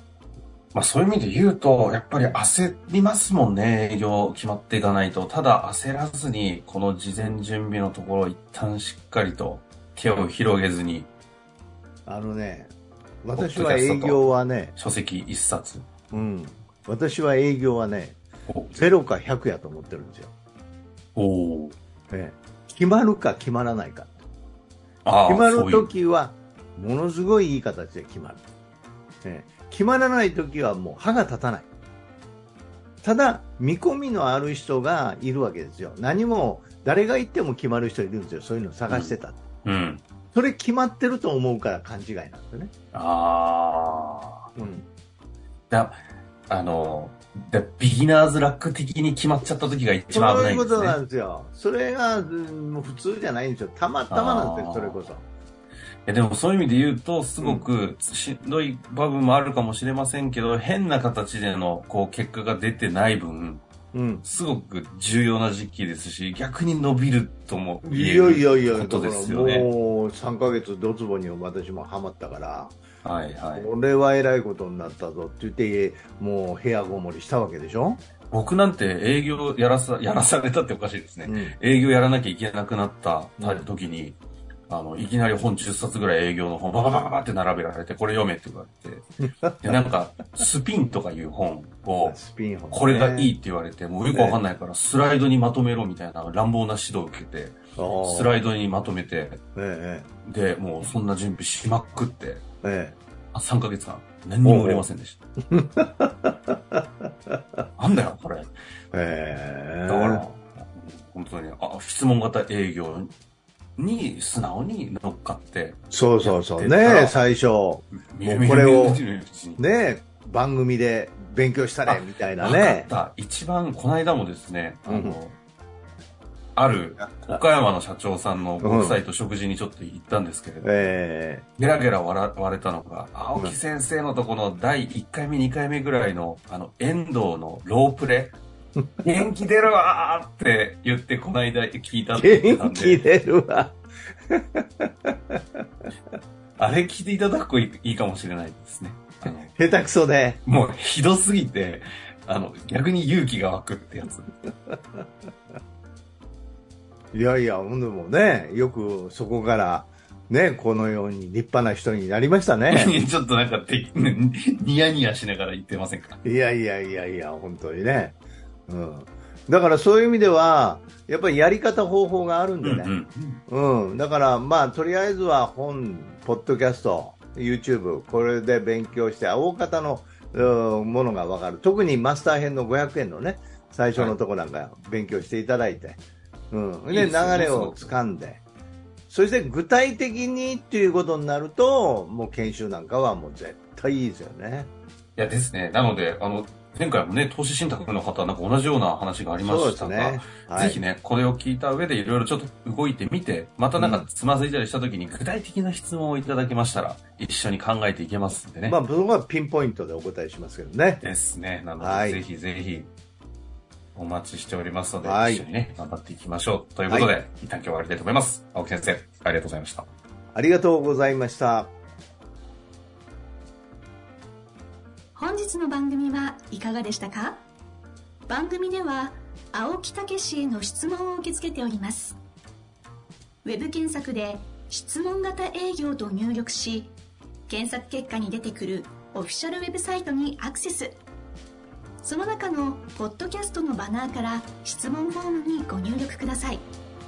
まあそういう意味で言うと、やっぱり焦りますもんね、営業決まっていかないと。ただ焦らずに、この事前準備のところを一旦しっかりと手を広げずに、あのねッドキャス私トとは営業はね、書籍一冊。うん、私は営業はねお0か100やと思ってるんですよおーええ決まるか決まらないか。ああ、決まるそういう時は、ものすごいいい形で決まる。ええ決まらない時はもう歯が立たない。ただ、見込みのある人がいるわけですよ。何も、誰が言っても決まる人いるんですよ。そういうの探してた。うん。それ決まってると思うから勘違いなんですよね。ああ。うん。だ、あの、だビギナーズラック的に決まっちゃった時が一番危そうないいうんこですとなね。んですよ。それが、うんもう普通じゃないんですよ。たまたまなんですあよ、ーそれこそ。えでもそういう意味で言うと、すごくしんどい部分もあるかもしれませんけど、変な形でのこう結果が出てない分、うん。すごく重要な時期ですし、逆に伸びるとも言いえやいやいるや、こだとかでらすもようね。 3ヶ月ドツボに私もハマったから、はいはい。これはえらいことになったぞって言って、もう部屋ごもりしたわけでしょ、僕なんて営業やらさ、やらされたっておかしいですね。うん営業やらなきゃいけなくなったうん時に、あの、いきなり本10冊ぐらい営業の本バババババって並べられて、これ読めって言われて、で、なんか、スピンとかいう本を、スピン本、これがいいって言われて、もうよくわかんないから、スライドにまとめろみたいな乱暴な指導を受けて、スライイドにまとめて、ド。えで、もうそんな準備しまくって、ええあ3ヶ月間、何にも売れませんでした。なんだよ、これ。だえええから、本当に、あ、質問型営業に素直に乗っかって、そうそうそうやってたね、ら最初、もこれをね、ね、番組で勉強したねみたいなわかっね、た。一番、この間もですね、あうんの、ある岡山の社長さんのご夫妻と食事にちょっと行ったんですけれど、えゲラゲラ笑われたのが、青木先生のとこの第1回目、2回目ぐらいの、あの、遠藤のロープ レ。元気出るわーって言って、この間聞いたって言えってたん元気で、出るわ、あれ聞いていただくといいかもしれないですね。あの下手くそで、もうひどすぎて、あの、逆に勇気が湧くってや つ。いやいや、ほんでもね、よくそこから、ね、このように立派な人になりました ね。ちょっとなんかて、ニヤニヤしながら言ってませんかいやいやいやいや、本当にね。うん。だからそういう意味では、やっぱりやり方方法があるんでうんうね。ん。うん、だからまあ、とりあえずは本、ポッドキャスト、YouTube、これで勉強して、あ大方の、うんものがわかる。特にマスター編の500円のね、最初のとこなんか勉強していただいて、うん。いいで、で流すよねれをすごく掴んで、そして具体的にっていうことになると、もう研修なんかはもう絶対いいですよね。いやですね。なので、あの、前回もね、投資信託の方、なんか同じような話がありまそうでしたすが、ね。はいぜひね、これを聞いた上でいろいろちょっと動いてみて、またなんかつまずいたりした時に具体的な質問をいただけましたら、一緒に考えていけますんでね。まあ、そこはピンポイントでお答えしますけどね。ですね。なので、はいぜひぜひ、お待ちしておりますので、はい一緒にね、頑張っていきましょう。ということで、一旦今日終わりたいと思います。青木先生、ありがとうございました。ありがとうございました。本日の番組はいかがでしたか番組では青木武氏への質問を受け付けておりますウェブ検索で「質問型営業」と入力し検索結果に出てくるオフィシャルウェブサイトにアクセスその中のポッドキャストのバナーから質問フォームにご入力ください